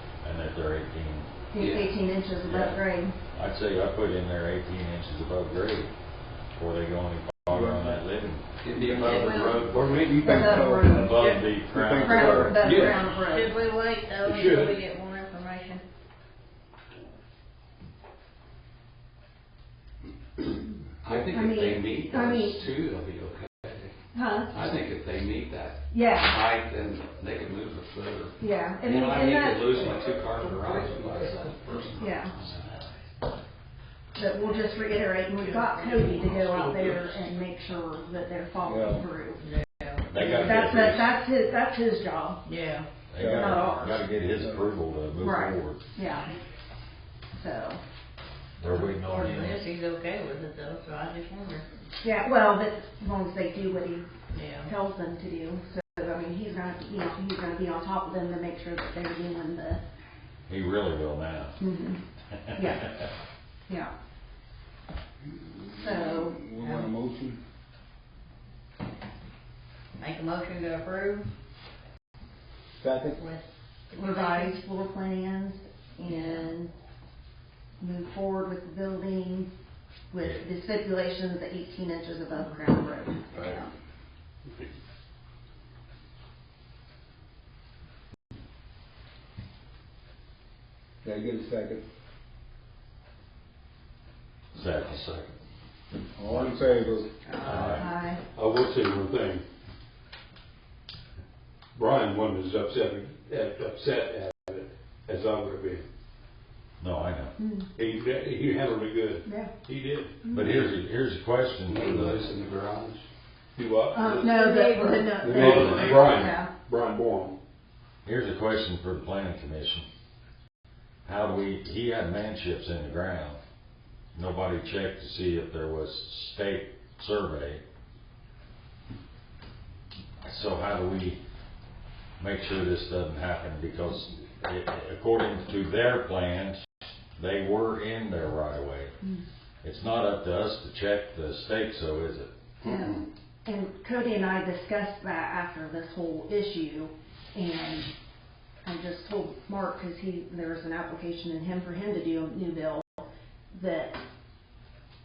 And that they're eighteen, It's Yeah. eighteen inches Yeah. above grade. I'd say I put in there eighteen inches above grade before they go any farther on that living. It'd be above the road. Or maybe you think Above so. ground. Above the Crown. crown. Ground, above Yeah. ground road. Should we wait though It until should. we get more information? I think I if they mean- meet I mean- those two, they'll be okay. Huh? I think if they meet that Yeah, height, then they can move the foot. yeah. You And know, I and hate that- to lose my two car garage uh, myself personally. Yeah. But we'll just reiterate, and we've got Cody to go out there and make sure that they're Well, following through. They gotta get That's, that- his, that's his, that's his job. Yeah. they not gotta, ours. gotta get his approval to move Right, forward. yeah. So. They're waiting on According to this, him. he's okay with it though, so I just wonder, Yeah, well, but as long as they do what he yeah. tells them to do, so, I mean, he's gonna, you know, he's gonna be on top of them to make sure that they're doing the, He really will now. mhm, Yeah. yeah. So, We want a motion? Make a motion to approve Second? with. revise floor plans and move forward with the building with the stipulations that eighteen inches above ground road. Right. Did I get a second? Second, second. All in favor? Aye. I will say one thing. Brian wasn't as upset, as upset at it as I would have been. No, I know. Hmm, He, he handled it good. yeah. He did. But here's, a- here's a question They for lose the, in the garage. He was. Um, no, the, the, no. the- The neighbor, Brian, Yeah. Brian Bourne. here's a question for the planning commission. How do we, he had manships in the ground. Nobody checked to see if there was state survey. So how do we make sure this doesn't happen? Because i- according to their plans, they were in their right of way. It's not up to us to check the state, so is it? Yeah. And Cody and I discussed that after this whole issue, and I just told Mark, because he, there was an application in him for him to do a new bill, that